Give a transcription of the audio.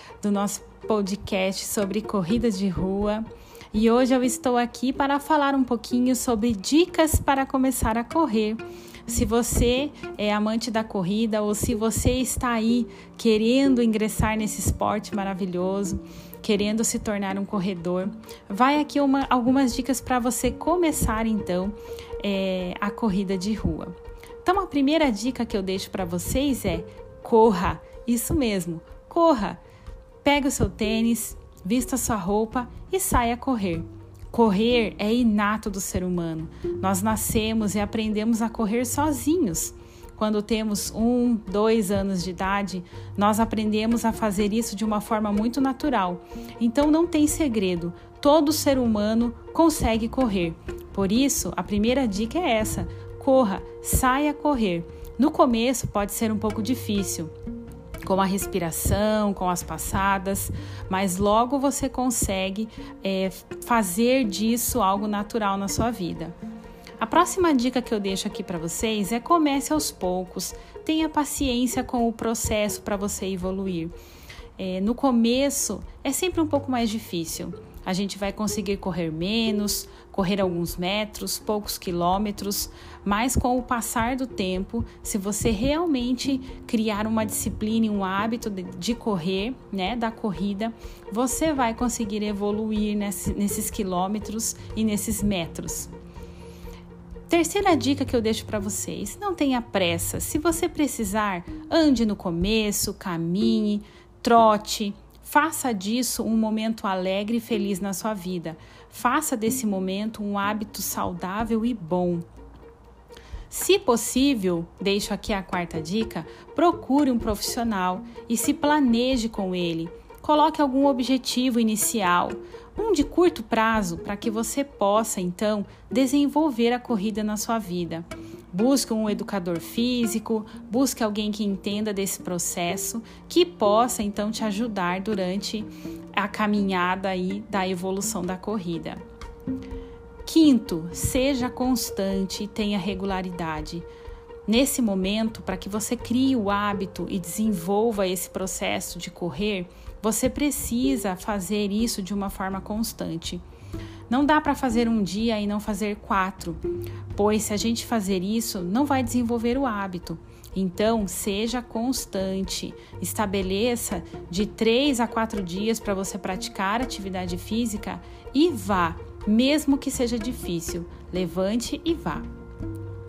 do nosso podcast sobre corridas de rua. E hoje eu estou aqui para falar um pouquinho sobre dicas para começar a correr. Se você é amante da corrida ou se você está aí querendo ingressar nesse esporte maravilhoso, querendo se tornar um corredor, vai aqui uma, algumas dicas para você começar então é, a corrida de rua. Então, a primeira dica que eu deixo para vocês é corra. Isso mesmo, corra. Pega o seu tênis, vista sua roupa e saia a correr. Correr é inato do ser humano. Nós nascemos e aprendemos a correr sozinhos. Quando temos um, dois anos de idade, nós aprendemos a fazer isso de uma forma muito natural. Então não tem segredo, todo ser humano consegue correr. Por isso, a primeira dica é essa: corra, saia a correr. No começo pode ser um pouco difícil, com a respiração, com as passadas, mas logo você consegue é, fazer disso algo natural na sua vida. A próxima dica que eu deixo aqui para vocês é comece aos poucos, tenha paciência com o processo para você evoluir. É, no começo é sempre um pouco mais difícil a gente vai conseguir correr menos, correr alguns metros, poucos quilômetros, mas com o passar do tempo, se você realmente criar uma disciplina e um hábito de, correr, né, da corrida, você vai conseguir evoluir nesse, nesses quilômetros e nesses metros. Terceira dica que eu deixo para vocês: não tenha pressa. Se você precisar, ande no começo, caminhe, trote, Faça disso um momento alegre e feliz na sua vida. Faça desse momento um hábito saudável e bom. Se possível, deixo aqui a quarta dica: procure um profissional e se planeje com ele. Coloque algum objetivo inicial, um de curto prazo, para que você possa então desenvolver a corrida na sua vida. Busque um educador físico, busque alguém que entenda desse processo, que possa então te ajudar durante a caminhada aí da evolução da corrida. Quinto, seja constante e tenha regularidade. Nesse momento, para que você crie o hábito e desenvolva esse processo de correr, você precisa fazer isso de uma forma constante. Não dá para fazer um dia e não fazer quatro, pois se a gente fazer isso, não vai desenvolver o hábito. Então, seja constante, estabeleça de três a quatro dias para você praticar atividade física e vá, mesmo que seja difícil, levante e vá.